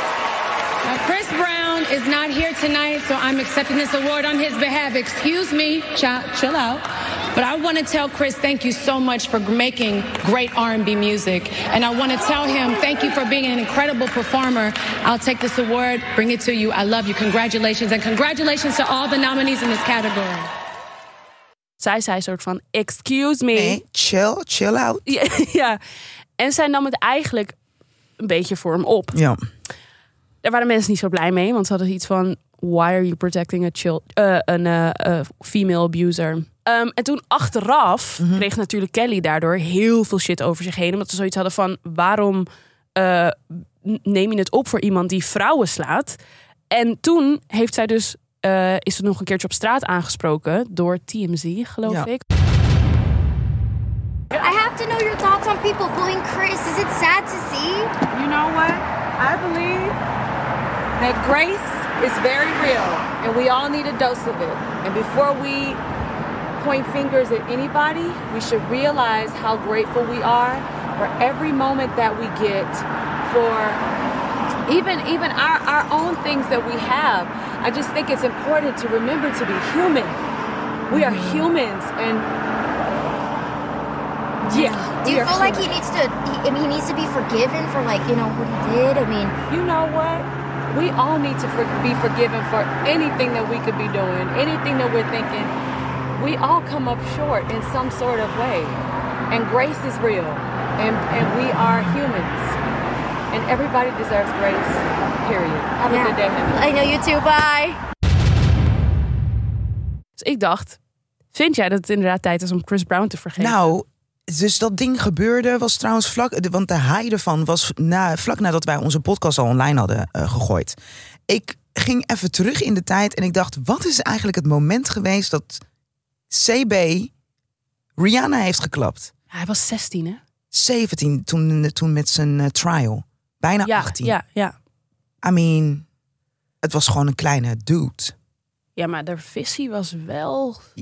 Now, Chris Brown is not here tonight, so I'm accepting this award on his behalf. Excuse me, chill, chill out. But I want to tell Chris thank you so much for making great R&B music, and I want to tell him thank you for being an incredible performer. I'll take this award, bring it to you. I love you. Congratulations, and congratulations to all the nominees in this category. Zij zei een soort van, excuse me. Nee, chill, chill out. Ja, ja. En zij nam het eigenlijk een beetje voor hem op. Ja. Daar waren mensen niet zo blij mee, want ze hadden iets van: Why are you protecting a child, eh, een eh, eh, female abuser? Ehm, en toen achteraf Mhm. kreeg natuurlijk Kelly daardoor heel veel shit over zich heen, omdat ze zoiets hadden van: Waarom eh, n- neem je het op voor iemand die vrouwen slaat? En toen heeft zij dus eh, is ze nog een keertje op straat aangesproken door TMZ, geloof Ja. ik. I have to know your thoughts on people bullying Chris. Is it sad to see? You know what? I believe that grace is very real and we all need a dose of it. And before we point fingers at anybody, we should realize how grateful we are for every moment that we get for even even our, our own things that we have. I just think it's important to remember to be human. We are Mm-hmm. humans and yeah. Do we you are feel like humans. he needs to? He, I mean, he needs to be forgiven for like you know what he did. I mean, you know what? We all need to for- be forgiven for anything that we could be doing, anything that we're thinking. We all come up short in some sort of way. And grace is real. And, and we are humans. And everybody deserves grace, period. Have a yeah. good day, honey. I know you too. Bye. Dus ik dacht: Vind jij dat het inderdaad tijd is om Chris Brown te vergeven? Nou, dus dat ding gebeurde was trouwens vlak. de- Want de haai ervan was na, vlak nadat wij onze podcast al online hadden eh, gegooid. Ik ging even terug in de tijd en ik dacht: wat is eigenlijk het moment geweest dat CB Rihanna heeft geklapt? Hij was 16, hè? 17 toen, toen met zijn eh, trial. Bijna ja, 18. ja, ja. I mean, het was gewoon een kleine dude. Ja, maar de visie was wel.